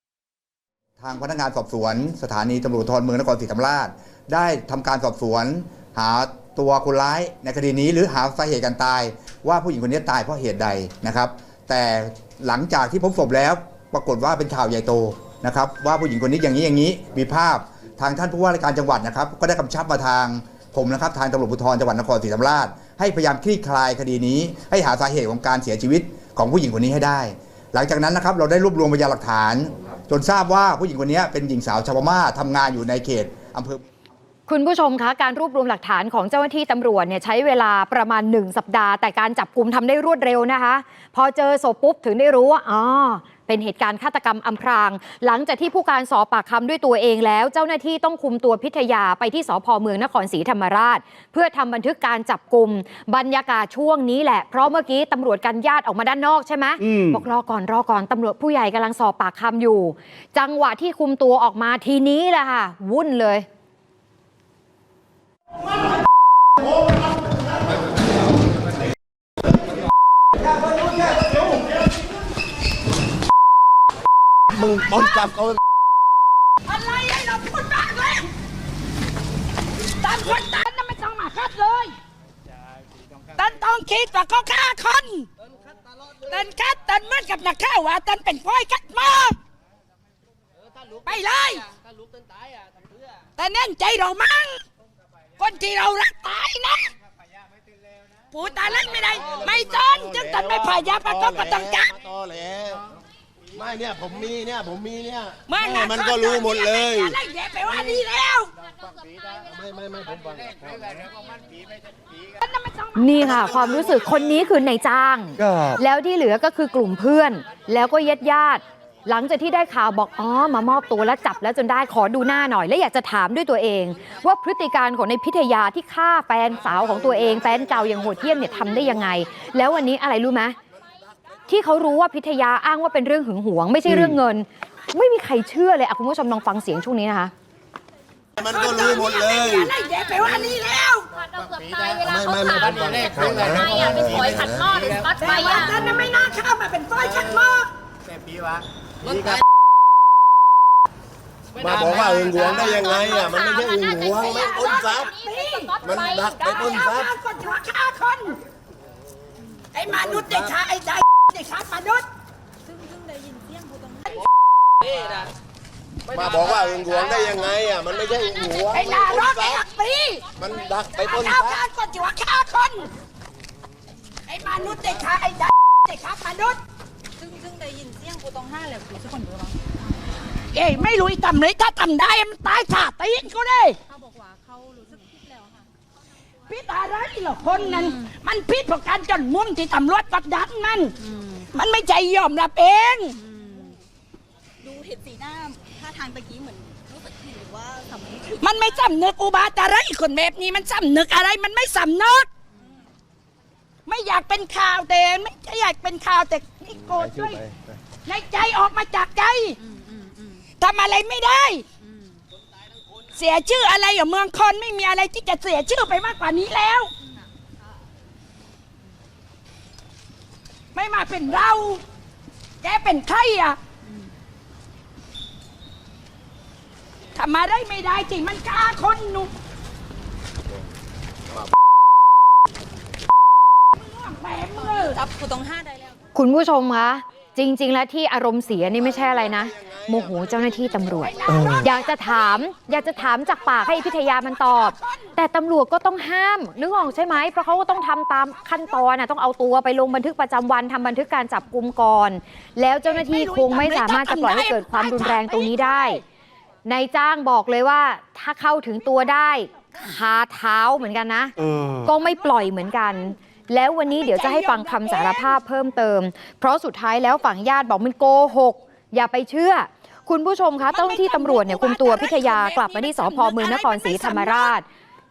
ทางพนักงานสอบสวน สถานีตำรวจภูธรเมืองนครศรีธรรมราช ได้ทำการสอบสวน หา ตัวคนร้ายในคดีนี้ หรือหาสาเหตุการตาย ว่าผู้หญิงคนนี้ตายเพราะเหตุใดนะครับ แต่หลังจากที่พบศพแล้วปรากฏว่าเป็นข่าวใหญ่โตนะครับ ว่าผู้หญิงคนนี้อย่างนี้อย่างนี้มีภาพทางท่านผู้ว่าราชการจังหวัดนะครับ ก็ได้กำชับมาทางผมนะครับทางตำรวจภูธรจังหวัดนครศรีธรรมราช ให้พยายามคลี่คลายคดีนี้ ให้หาสาเหตุของการเสียชีวิตของผู้หญิงคนนี้ให้ได้ หลังจากนั้นนะครับเราได้รวบรวมพยานหลักฐาน จนทราบว่าผู้หญิงคนนี้เป็นหญิงสาวชาวพม่าทำงานอยู่ในเขตอำเภอ คุณผู้ชมคะการรวบรวมหลักฐานของเจ้าหน้าที่ตำรวจเนี่ยใช้เวลาประมาณ 1 สัปดาห์ แต่การจับกลุ่มทำได้รวดเร็วนะคะ พอเจอศพปุ๊บถึงได้รู้ว่าอ๋อเป็นเหตุการณ์ฆาตกรรมอำพราง หลังจากที่ผู้การสอบปากคำด้วยตัวเองแล้ว เจ้าหน้าที่ต้องคุมตัวพิทยาไปที่สพเมืองนครศรีธรรมราช เพื่อทำบันทึกการจับกลุ่มบรรยากาศช่วงนี้แหละเพราะเมื่อกี้ตำรวจกันญาติออกมาด้านนอกใช่ไหมอืมบอกรอก่อนรอก่อนตำรวจผู้ใหญ่กำลังสอบปากคำอยู่ จังหวะที่คุมตัวออกมาทีนี้แหละค่ะวุ่นเลย มึงป้องจับเขาอะไรไอ้เราพูดมากเลยตามคนตามนั่นไม่ต้องมาคัดเลยตันต้องคิดว่าเขาฆ่าคนตันคัดตันเหมือนกับนักข่าวว่าตันเป็นพ้อยคัดมาไปเลยแต่แน่นใจเรามั่ง คนที่เรารักตายนะผู้ตายเล่นไม่ได้ ไม่จนจึงตันไม่พายาประกอบก็ต้องจับตอแหลไม่เนี่ยผมมีเนี่ยผมมีเนี่ยเมื่อแม่มันก็รู้หมดเลยอะไรแย่ไปว่าดีแล้วไม่ไม่ไม่ผมฟังนี่ค่ะ ความรู้สึกคนนี้คือนายจ้างก็แล้วที่เหลือก็คือกลุ่มเพื่อน แล้วก็ญาติญาติๆ หลังจากที่ได้ข่าวบอกอ๋อมามอบตัวแล้วจับแล้วจนได้ขอดูหน้าหน่อย และอยากจะถามด้วยตัวเอง ว่าพฤติการของในพิทยาที่ฆ่าแฟนสาวของตัวเอง แฟนเก่าอย่างโหดเหี้ยมเนี่ยทำได้ยังไง แล้ววันนี้อะไรรู้ไหมที่เขารู้ว่าพิทยาอ้างว่าเป็นเรื่องหึงหวง ไม่ใช่เรื่องเงิน ไม่มีใครเชื่อเลยอะคุณผู้ชมลองฟังเสียงช่วงนี้นะคะมันก็รู้หมดเลยอะไรเด็กไปว่านี่แล้วเราเกือบตายเวลาไม่เขาไม่ขัไม่บผมฟังทำไมอะเป็นฝอยขัดหม้อหรือปัดไฟแต่ว่าอะนั้นน่ะไม่น่าเข้ามาเป็นฝ้ายชักหม้อ มาบอกว่าอึ่งหวงได้ยังไงอะมันไม่ใช่อึ่งหวงมันต้นซับมันดักไปต้นซับเอาคนหัวฆ่าคน ไอ้มนุษย์เด็กชายไอ้ใจเด็กชายมนุษย์มาบอกว่าอึ่งหวงได้ยังไงอะมันไม่ใช่อึ่งหวงไอ้มันนารต้นกไอ้ซับอักปีมันดักไปต้นเอาซัการบคนหัวฆ่าคน ไอ้มนุษย์เด็กชายไอ้ใจเด็กชายมนุษย์ซึ่งซึ่งได้ ยินเสียงผู้ต้องห้าแล้วคือสักคนเดียวเอ้ยไม่รู้ทำเลยถ้าทำได้มันตายขาตีนกูเลยเขาบอกว่าเขารู้สึกผิดแล้วค่ะพิษอะไรหรอคนนั้น มันพิษเพราะการจนมุมที่ตำรวจกดดันมัน มันไม่ใจยอมรับเองดูเห็นสีหน้าท่าทางตะกี้เหมือนรู้สึกผิดหรือว่าสำนึกผิดมันไม่สำนึกอุบาทอะไรคนแบบนี้มันสำนึกอะไรมันไม่สำนึกไม่อยากเป็นข่าวแต่ไม่ใช่อยากเป็นข่าวแต่นี่โกรธด้วย ในใจออกมาจากใจทำอะไรไม่ได้ เสียชื่ออะไรอยู่เมืองคอนไม่มีอะไรที่จะเสียชื่อไปมากกว่านี้แล้ว ไม่มาเป็นเราแกเป็นใครอะทำมาได้ไม่ได้จริงมันฆ่าคนหนุ่มแหมมือจับผู้ต้องห้าได้แล้ว คุณผู้ชมคะ จริง ๆ แล้วที่อารมณ์เสียนี่ไม่ใช่อะไรนะ โมโหเจ้าหน้าที่ตำรวจ อยากจะถาม อยากจะถามจากปากให้พิทยามันตอบ แต่ตำรวจก็ต้องห้าม นึกออกใช่ไหม เพราะเขาก็ต้องทำตามขั้นตอนนะต้องเอาตัวไปลงบันทึกประจำวันทำบันทึกการจับกลุ่มก่อน แล้วเจ้าหน้าที่คงไม่สามารถจะปล่อยให้เกิดความรุนแรงตรงนี้ได้นายจ้างบอกเลยว่า ถ้าเข้าถึงตัวได้คาเท้าเหมือนกันนะเออก็ไม่ปล่อยเหมือนกัน แล้ววันนี้เดี๋ยวจะให้ฟังคำสารภาพเพิ่มเติม เพราะสุดท้ายแล้วฝั่งญาติบอกมันโกหก อย่าไปเชื่อ คุณผู้ชมคะเจ้าหน้าที่ตำรวจเนี่ยคุมตัวพิทยากลับมาที่สพเมืองนครศรีธรรมราช